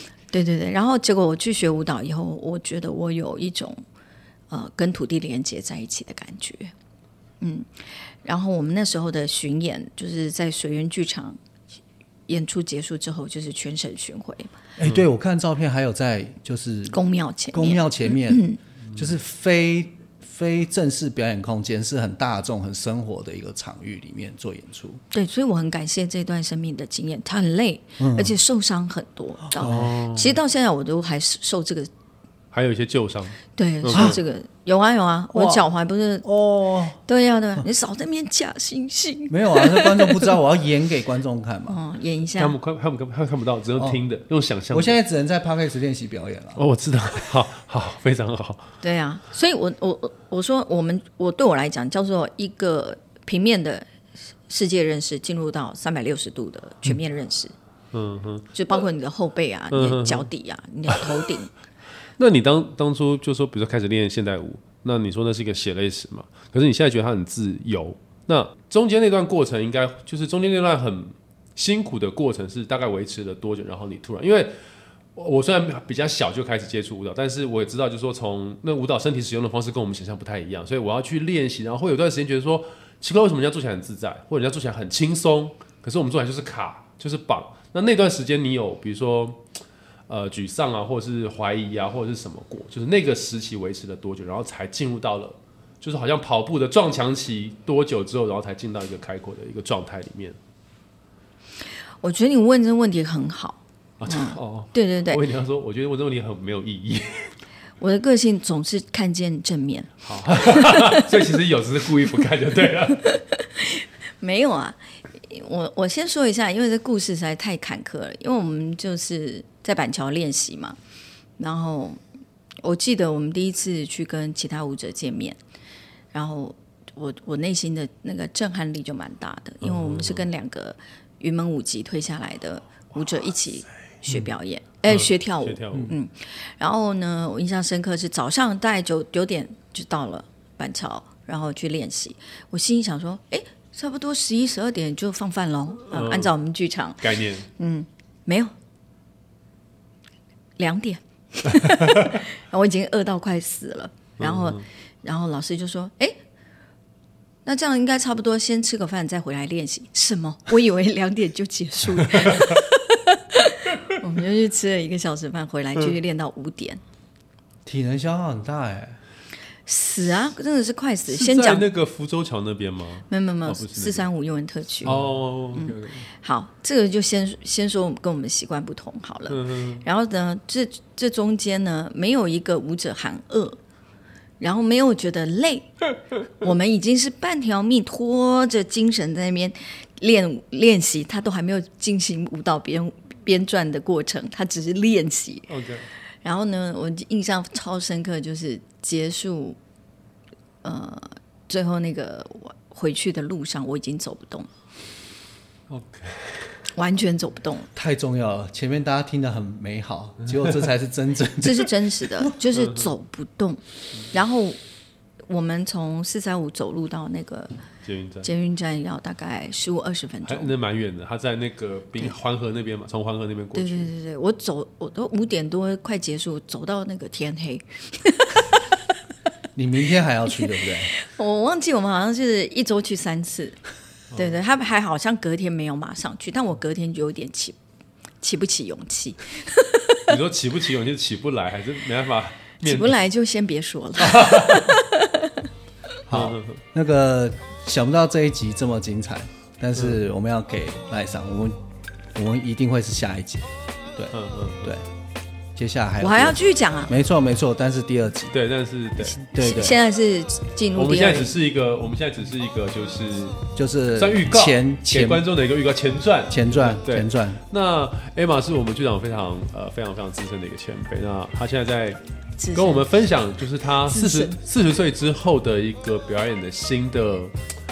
对对对，然后结果我去学舞蹈以后，我觉得我有一种呃跟土地连接在一起的感觉，嗯。然后我们那时候的巡演就是在水源剧场演出结束之后，就是全省巡回哎，对我看照片还有在就是宫庙前嗯宫面，庙前面，就是非非正式表演空间，是很大众、很生活的一个场域里面做演出。对，所以我很感谢这段生命的经验，他很累，嗯而且受伤很多，到、哦其实到现在我都还是受这个。还有一些旧伤，对，受这个、有啊有啊，我哇脚踝不是，哦，对呀、对呀、你少在那边假惺惺，没有啊，那观众不知道，我要演给观众看嘛。哦，演一下他，们看他们看看不到，只能听的，用想象的。哦我现在只能在 p o d c a s t 练习表演了。哦，我知道，好好，非常好。对啊，所以我我我我说我们我对我来讲叫做一个平面的世界认识进入到三百六十度的全面认识，嗯哼，嗯就包括你的后背啊、你的脚底啊、你的头顶，那你当当初就说，比如说开始练现代舞，那你说那是一个血泪史嘛？可是你现在觉得它很自由，那中间那段过程应该就是中间那段很辛苦的过程是大概维持了多久？然后你突然因为。我我虽然比较小就开始接触舞蹈，但是我也知道，就是说从那舞蹈身体使用的方式跟我们想象不太一样，所以我要去练习，然后会有段时间觉得说，奇怪，为什么人家做起来很自在，或者人家做起来很轻松，可是我们做起来就是卡，就是绑。那那段时间你有比如说呃沮丧啊，或者是怀疑啊，或者是什么过，就是那个时期维持了多久，然后才进入到了就是好像跑步的撞墙期多久之后，然后才进到一个开阔的一个状态里面我觉得你问这个问题很好，啊？这哦，对对嗯对我，跟你说，我觉得我这个问题很没有意义， 我的个性总是看见正面，所以其实有时是故意不看就对了。没有啊，我我先说一下，因为这故事实在太坎坷了。因为我们就是在板桥练习嘛，然后我记得我们第一次去跟其他舞者见面，然后我我内心的那个震撼力就蛮大的，因为我们是跟两个云门舞集推下来的舞者一起学表演，哎、 学跳舞嗯学，跳舞，然后呢，我印象深刻是早上大概九九点就到了板桥，然后去练习。我心里想说，哎，差不多十一十二点就放饭喽、啊嗯按照我们剧场概念没有两点，我已经饿到快死了。然后，然后老师就说，哎。那这样应该差不多，先吃个饭再回来练习。什么？我以为两点就结束了。我们就去吃了一个小时饭，回来继续练到五点。体能消耗很大哎、死啊，真的是快死！是先在讲，那个福州桥那边吗？没有没有没有，哦不是那个四三五英文特区。哦，OK，OK，嗯好，这个就先先说我们跟我们习惯不同好了。嗯然后呢，这这中间呢，没有一个舞者喊饿，然后没有觉得 累，我们已经是半条命拖着精神在那边练练习，他都还没有进行舞蹈编编撰的过程，他只是练习。 ，OK，然后呢，我印象超深刻，就是结束，呃，最后那个我回去的路上，我已经走不动 OK 完全走不动了，太重要了。前面大家听得很美好，嗯结果这才是 真正这是真实的，就是走不动。嗯 然后我们从四三五走路到那个捷运站。捷运站要大概十五二十分嗯还钟。那蛮远的，他在那个滨环河那边嘛，从环河那边过对去对。对对，我走我都五点多快结束，走到那个天黑，你明天还要去，对不对？我忘记我们好像是一周去三次，哦对对，他们还好像隔天没有马上去，但我隔天就有点起起不起勇气，你说起不起勇气起不来，还是没办法面起对不来就先 别说了。好，那个想不到这一集这么精彩，但是我们要给赖上，我们我们一定会是下一集，嗯嗯，对，接下来还有我还要第继续讲啊二，没错没错，但是第二集，对，但是对，对对，现在是进我入们第现二在，只是一个，我们现在只是一个，就是就是算预告呃前给前观众的一个预告前传。前传对前传，那 Emma 是我们剧场非常呃非常非常资深的一个前辈，那他现在在资跟我深们分享，就是他四资十深四十岁之后的一个表演的新的